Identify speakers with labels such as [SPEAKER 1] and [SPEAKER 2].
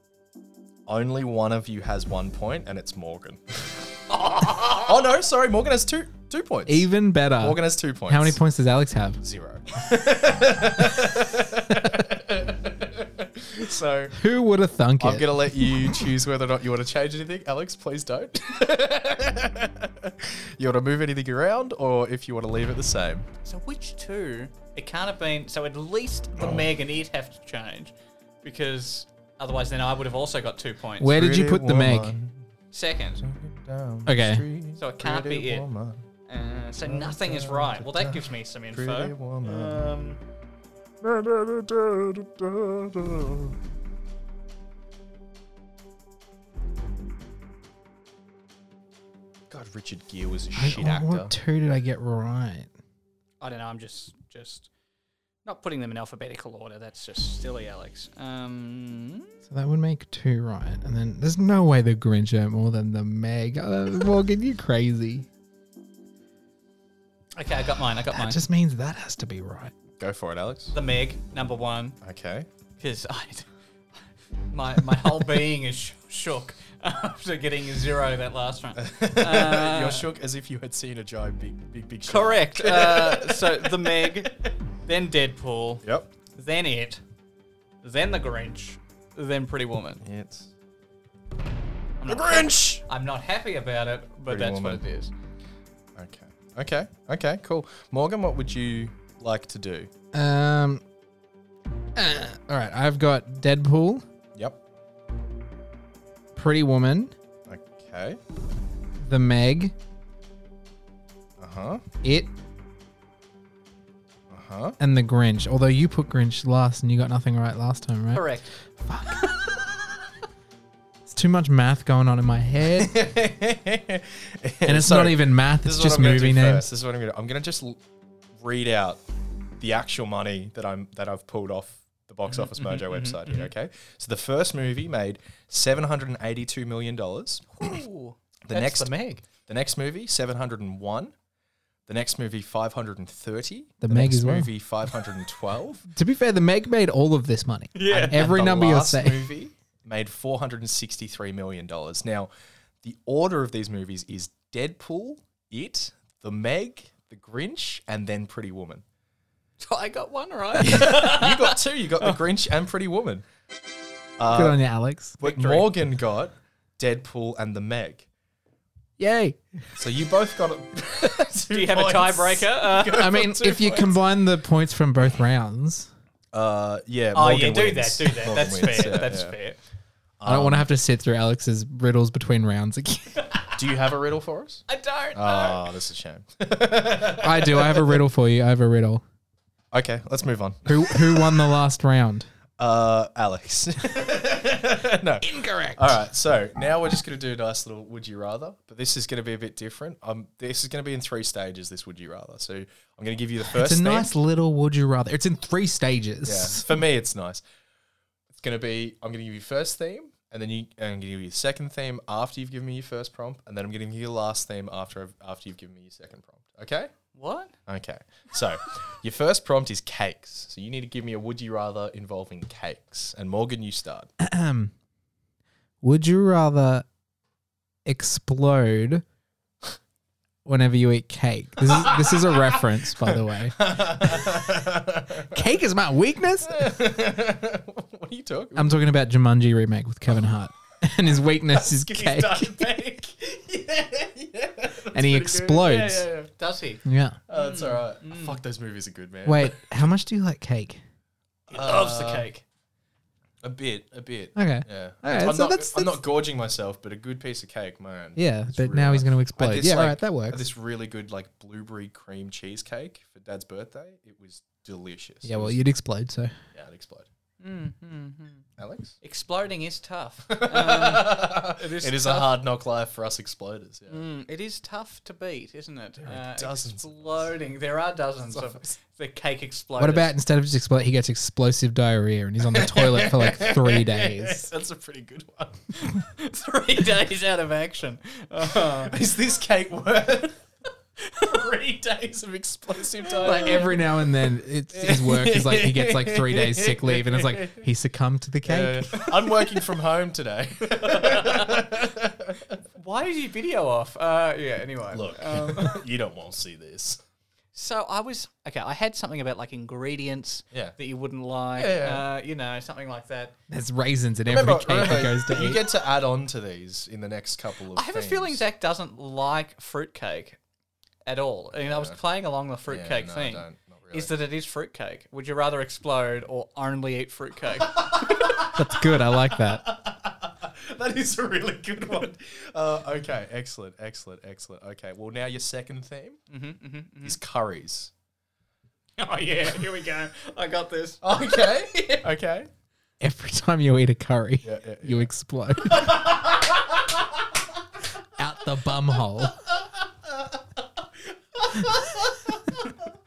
[SPEAKER 1] only one of you has one point, and it's Morgan. oh, no, sorry, Morgan has two two points.
[SPEAKER 2] Even better.
[SPEAKER 1] Morgan has two points.
[SPEAKER 2] How many points does Alex have?
[SPEAKER 1] Zero. so
[SPEAKER 2] Who would have thunk
[SPEAKER 1] I'm
[SPEAKER 2] it?
[SPEAKER 1] going to let you choose whether or not you want to change anything. Alex, please don't. you want to move anything around or if you want to leave it the same.
[SPEAKER 3] So which two? It can't have been. So at least
[SPEAKER 2] Oh.
[SPEAKER 3] the Meg and it have to change, because otherwise then I would have also got two points.
[SPEAKER 2] Where did you put the Meg?
[SPEAKER 3] Second.
[SPEAKER 2] Okay.
[SPEAKER 3] So it can't be it. Uh, so nothing is right. Well, that gives me some info. Um,
[SPEAKER 1] God, Richard Gere was a
[SPEAKER 2] I-
[SPEAKER 1] shit
[SPEAKER 2] what,
[SPEAKER 1] actor.
[SPEAKER 2] what two did I get right?
[SPEAKER 3] I don't know. I'm just just not putting them in alphabetical order. That's just silly, Alex. Um,
[SPEAKER 2] So that would make two right. And then there's no way the Grinch earned more than the Meg. Uh, Morgan, you crazy.
[SPEAKER 3] okay, I got mine. I got
[SPEAKER 2] That
[SPEAKER 3] mine.
[SPEAKER 2] just means that has to be right.
[SPEAKER 1] Go for it, Alex.
[SPEAKER 3] The Meg number one.
[SPEAKER 1] Okay.
[SPEAKER 3] because I, my my whole being is sh- shook after getting a zero that last round.
[SPEAKER 2] Uh,
[SPEAKER 1] You're shook as if you had seen a giant big, big, big. shark.
[SPEAKER 3] Correct. Uh, so the Meg, then Deadpool,
[SPEAKER 1] Yep.
[SPEAKER 3] then it, then the Grinch, then Pretty Woman.
[SPEAKER 1] It's
[SPEAKER 3] I'm
[SPEAKER 1] the
[SPEAKER 3] not,
[SPEAKER 1] Grinch.
[SPEAKER 3] I'm not happy about it, but
[SPEAKER 1] Pretty
[SPEAKER 3] that's
[SPEAKER 1] Woman.
[SPEAKER 3] what it is.
[SPEAKER 1] Okay. Okay. Okay. Cool. Morgan, what would you like to do?
[SPEAKER 2] Um. uh, all right, I've got Deadpool,
[SPEAKER 1] Yep.
[SPEAKER 2] Pretty Woman,
[SPEAKER 1] Okay.
[SPEAKER 2] The Meg,
[SPEAKER 1] Uh huh.
[SPEAKER 2] It,
[SPEAKER 1] Uh huh.
[SPEAKER 2] and The Grinch. Although you put Grinch last, and you got nothing right last time, right?
[SPEAKER 3] Correct.
[SPEAKER 2] It's too much math going on in my head,
[SPEAKER 1] and
[SPEAKER 2] and it's not even math. It's just
[SPEAKER 1] I'm gonna
[SPEAKER 2] movie
[SPEAKER 1] do
[SPEAKER 2] names.
[SPEAKER 1] First. This is what I'm gonna. I'm gonna just l- read out the actual money that I'm that I've pulled off the Box Office
[SPEAKER 2] Mm-hmm,
[SPEAKER 1] Mojo website here. Okay, so the first movie made seven hundred and eighty-two million dollars.
[SPEAKER 3] Ooh,
[SPEAKER 1] The
[SPEAKER 3] that's
[SPEAKER 1] next,
[SPEAKER 3] the Meg.
[SPEAKER 1] the next movie seven hundred and one. The next movie five hundred and thirty.
[SPEAKER 2] The Meg
[SPEAKER 1] next
[SPEAKER 2] as well.
[SPEAKER 1] movie five hundred and twelve.
[SPEAKER 2] To be fair, The Meg made all of this money. Yeah. Every
[SPEAKER 1] the
[SPEAKER 2] number you're
[SPEAKER 1] last
[SPEAKER 2] saying.
[SPEAKER 1] movie made four hundred and sixty-three million dollars. Now, the order of these movies is Deadpool, It, The Meg, The Grinch, and then Pretty Woman.
[SPEAKER 3] So I got one right.
[SPEAKER 1] You got two. You got The Grinch and Pretty Woman.
[SPEAKER 2] Good
[SPEAKER 1] Uh,
[SPEAKER 2] on you, Alex.
[SPEAKER 1] But Morgan got Deadpool and The Meg.
[SPEAKER 2] Yay.
[SPEAKER 1] So you both got it.
[SPEAKER 3] Do you have a tiebreaker? Uh,
[SPEAKER 2] I mean, if you combine the points from both rounds,
[SPEAKER 1] Uh, yeah.
[SPEAKER 3] oh
[SPEAKER 1] Morgan
[SPEAKER 3] yeah, do that,
[SPEAKER 1] wins.
[SPEAKER 3] do that.
[SPEAKER 1] Morgan
[SPEAKER 3] That's
[SPEAKER 1] wins,
[SPEAKER 3] fair.
[SPEAKER 1] yeah,
[SPEAKER 3] that's
[SPEAKER 1] yeah.
[SPEAKER 3] fair.
[SPEAKER 2] I don't want
[SPEAKER 1] Um,
[SPEAKER 2] to have to sit through Alex's riddles between rounds again.
[SPEAKER 1] Do you have a riddle for us?
[SPEAKER 3] I don't know.
[SPEAKER 1] Oh, that's a shame.
[SPEAKER 2] I do. I have a riddle for you. I have a riddle.
[SPEAKER 1] okay, let's move on.
[SPEAKER 2] Who who won the last round?
[SPEAKER 1] Uh, Alex. no. Incorrect. All right. So now we're just going to do a nice little would you rather, but this is going to be a bit different. Um, this is going to be in three stages. This would you rather. So I'm going to give you the first.
[SPEAKER 2] It's a
[SPEAKER 1] thing.
[SPEAKER 2] nice little would you rather. It's in three
[SPEAKER 1] Yeah,
[SPEAKER 2] stages.
[SPEAKER 1] for me, it's nice. It's gonna be. I'm gonna give you first theme, and then you. And I'm gonna give you second theme after you've given me your first prompt, and then I'm gonna give you your last theme after I've, after you've given me your second prompt. Okay.
[SPEAKER 3] What?
[SPEAKER 1] Okay. So your first prompt is cakes. So you need to give me a would you rather involving cakes. And Morgan, you start.
[SPEAKER 2] Ahem. would you rather explode whenever you eat cake? This is this is a reference, by the way. cake is my weakness.
[SPEAKER 1] what are you talking?
[SPEAKER 2] I'm talking about Jumanji remake with Kevin Hart. And his weakness is cake.
[SPEAKER 1] yeah, yeah.
[SPEAKER 2] And he
[SPEAKER 1] That's pretty good.
[SPEAKER 2] explodes.
[SPEAKER 1] Yeah, yeah, yeah.
[SPEAKER 3] Does he?
[SPEAKER 2] Yeah.
[SPEAKER 1] Oh, that's
[SPEAKER 3] Hmm.
[SPEAKER 1] all right. Fuck, those movies are good, man.
[SPEAKER 2] Wait, how much do you like cake?
[SPEAKER 3] He loves the
[SPEAKER 1] Uh,
[SPEAKER 3] cake.
[SPEAKER 1] A bit, a bit.
[SPEAKER 2] Okay.
[SPEAKER 1] Yeah.
[SPEAKER 2] Alright,
[SPEAKER 1] I'm,
[SPEAKER 2] so
[SPEAKER 1] not,
[SPEAKER 2] that's-
[SPEAKER 1] I'm not
[SPEAKER 2] that's-
[SPEAKER 1] gorging myself, but a good piece of cake, man.
[SPEAKER 2] Yeah,
[SPEAKER 1] It's
[SPEAKER 2] but
[SPEAKER 1] really
[SPEAKER 2] now he's
[SPEAKER 1] nice. I
[SPEAKER 2] going to
[SPEAKER 1] had
[SPEAKER 2] explode.
[SPEAKER 1] this,
[SPEAKER 2] Yeah,
[SPEAKER 1] like-
[SPEAKER 2] all right, that
[SPEAKER 1] I had
[SPEAKER 2] works.
[SPEAKER 1] This really good, like, blueberry cream cheesecake for dad's birthday. It was delicious. It
[SPEAKER 2] yeah, well,
[SPEAKER 1] was-
[SPEAKER 2] you'd explode, so.
[SPEAKER 1] Yeah, it'd explode.
[SPEAKER 3] Mm-hmm.
[SPEAKER 1] Alex?
[SPEAKER 3] Exploding is tough. Um,
[SPEAKER 1] it
[SPEAKER 3] is
[SPEAKER 1] is, a
[SPEAKER 3] tough.
[SPEAKER 1] hard knock life for us exploders. Yeah.
[SPEAKER 3] Mm, it is tough to beat, isn't it? Uh,
[SPEAKER 1] are dozens of us.
[SPEAKER 3] Exploding. There are dozens of the cake exploders.
[SPEAKER 2] What about instead of just explode, he gets explosive diarrhea and he's on the toilet for like three
[SPEAKER 3] Mm.
[SPEAKER 2] days?
[SPEAKER 1] That's a pretty good one.
[SPEAKER 3] three days out of action? Uh,
[SPEAKER 1] is this cake worth three days of explosive diarrhea?
[SPEAKER 2] Like every now and then, it's, his work is like he gets like three days sick leave, and it's like he succumbed to the
[SPEAKER 1] Yeah.
[SPEAKER 2] cake.
[SPEAKER 1] I'm working from home today.
[SPEAKER 3] why did you video off? Uh, yeah. Anyway,
[SPEAKER 1] Look,
[SPEAKER 3] Um,
[SPEAKER 1] you don't want to see this.
[SPEAKER 3] so I was okay. I had something about like ingredients
[SPEAKER 1] Yeah.
[SPEAKER 3] that you wouldn't like.
[SPEAKER 1] Yeah, yeah.
[SPEAKER 3] Uh, you know, something like that.
[SPEAKER 2] There's raisins in every cake he goes to
[SPEAKER 1] you
[SPEAKER 2] eat.
[SPEAKER 1] get to add on to these in the next couple of.
[SPEAKER 3] I have a feeling Zach doesn't like fruitcake at all. I mean, I was playing along the fruitcake thing. Is that it is fruitcake? Would you rather explode or only eat fruitcake?
[SPEAKER 2] That's good. I like that.
[SPEAKER 1] that is a really good one. Uh, okay, excellent, excellent, excellent. Okay, well now your second theme
[SPEAKER 3] Mm-hmm,
[SPEAKER 1] is curries.
[SPEAKER 3] oh yeah, here we go. I got this.
[SPEAKER 1] Okay, okay.
[SPEAKER 2] Every time you eat a curry,
[SPEAKER 1] Yeah, yeah,
[SPEAKER 2] you explode out the bum hole.